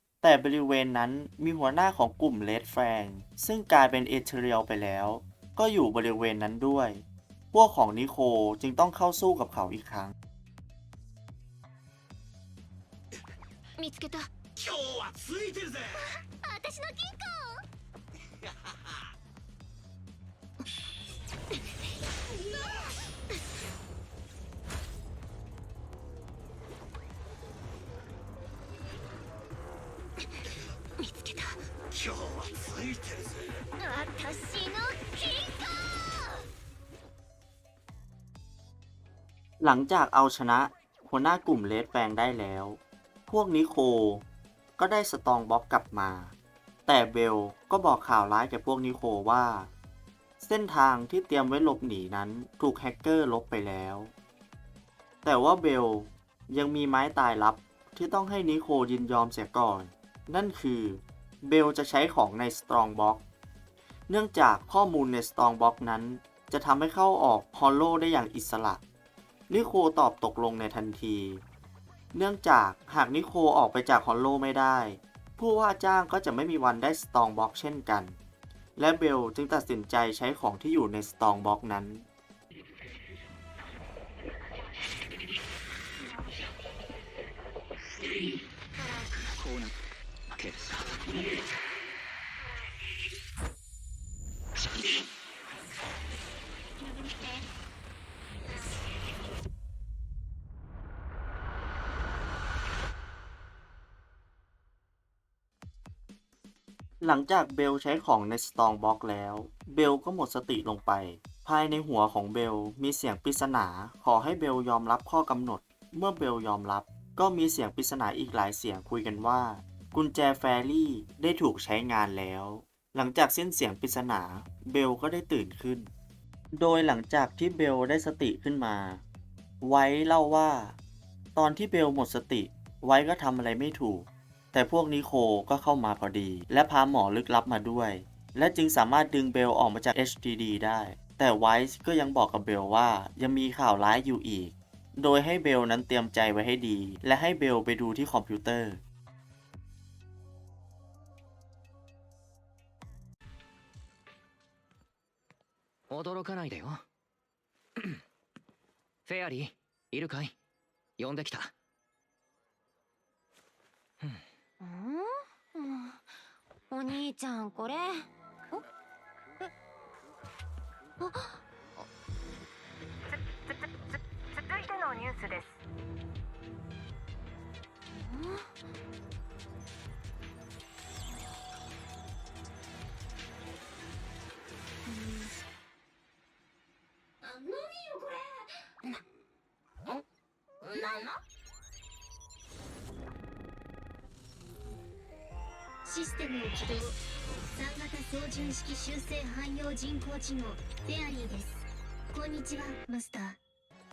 แต่บริเวณนั้นมีหัวหน้าของกลุ่มเลดแฟงซึ่งกลายเป็นเอเทเรียลไปแล้ว ก็อยู่บริเวณนั้นด้วย พวกของนิโคจึงต้องเข้าสู้กับเขาอีกครั้ง見つ今日はついてるぜ私の金貨หลังจากเอาชนะหัวหน้ากลุ่มเลดแฟงได้แล้ว พวกนิโคก็ได้สตองบ็อกกลับมา แต่เบลก็บอกข่าวร้ายแก่พวกนิโคว่า เส้นทางที่เตรียมไว้หลบหนีนั้นถูกแฮกเกอร์ลบไปแล้ว แต่ว่าเบลยังมีไม้ตายลับที่ต้องให้นิโคยินยอมเสียก่อน นั่นคือ เบลจะใช้ของใน Strongbox เนื่องจากข้อมูลใน Strongbox นั้น จะทำให้เข้าออก Hollow ได้อย่างอิสระ นิโคตอบตกลงในทันที เนื่องจากหากนิโคออกไปจาก Hollow ไม่ได้ ผู้ว่าจ้างก็จะไม่มีวันได้ Strongbox เช่นกัน และเบลจึงตัดสินใจใช้ของที่อยู่ใน Strongbox นั้นこうなってさ หลังจากเบลใช้ของใน Strong Box แล้ว เบลก็หมดสติลงไป ภายในหัวของเบลมีเสียงปริศนา ขอให้เบลยอมรับข้อกำหนด เมื่อเบลยอมรับ ก็มีเสียงปริศนาอีกหลายเสียงคุยกันว่า กุญแจแฟรี่ได้ถูกใช้งานแล้ว หลังจากสิ้นเสียงปริศนา เบลก็ได้ตื่นขึ้น โดยหลังจากที่เบลได้สติขึ้นมา ไว้เล่าว่า ตอนที่เบลหมดสติ ไว้ก็ทำอะไรไม่ถูก แต่พวกนิโคก็เข้ามาพอดี และพาหมอลึกลับมาด้วย และจึงสามารถดึงเบลออกมาจาก HDD ได้ แต่ไวส์ก็ยังบอกกับเบลว่ายังมีข่าวร้ายอยู่อีก โดยให้เบลนั้นเตรียมใจไว้ให้ดี และให้เบลไปดูที่คอมพิวเตอร์ 驚かないでよ。フェアリーいるかい？呼んできた。うん？お兄ちゃんこれ。お？え？あ？続いてのニュースですシステムを起動3型標準式修正汎用人工知能フェアリーですこんにちはマスター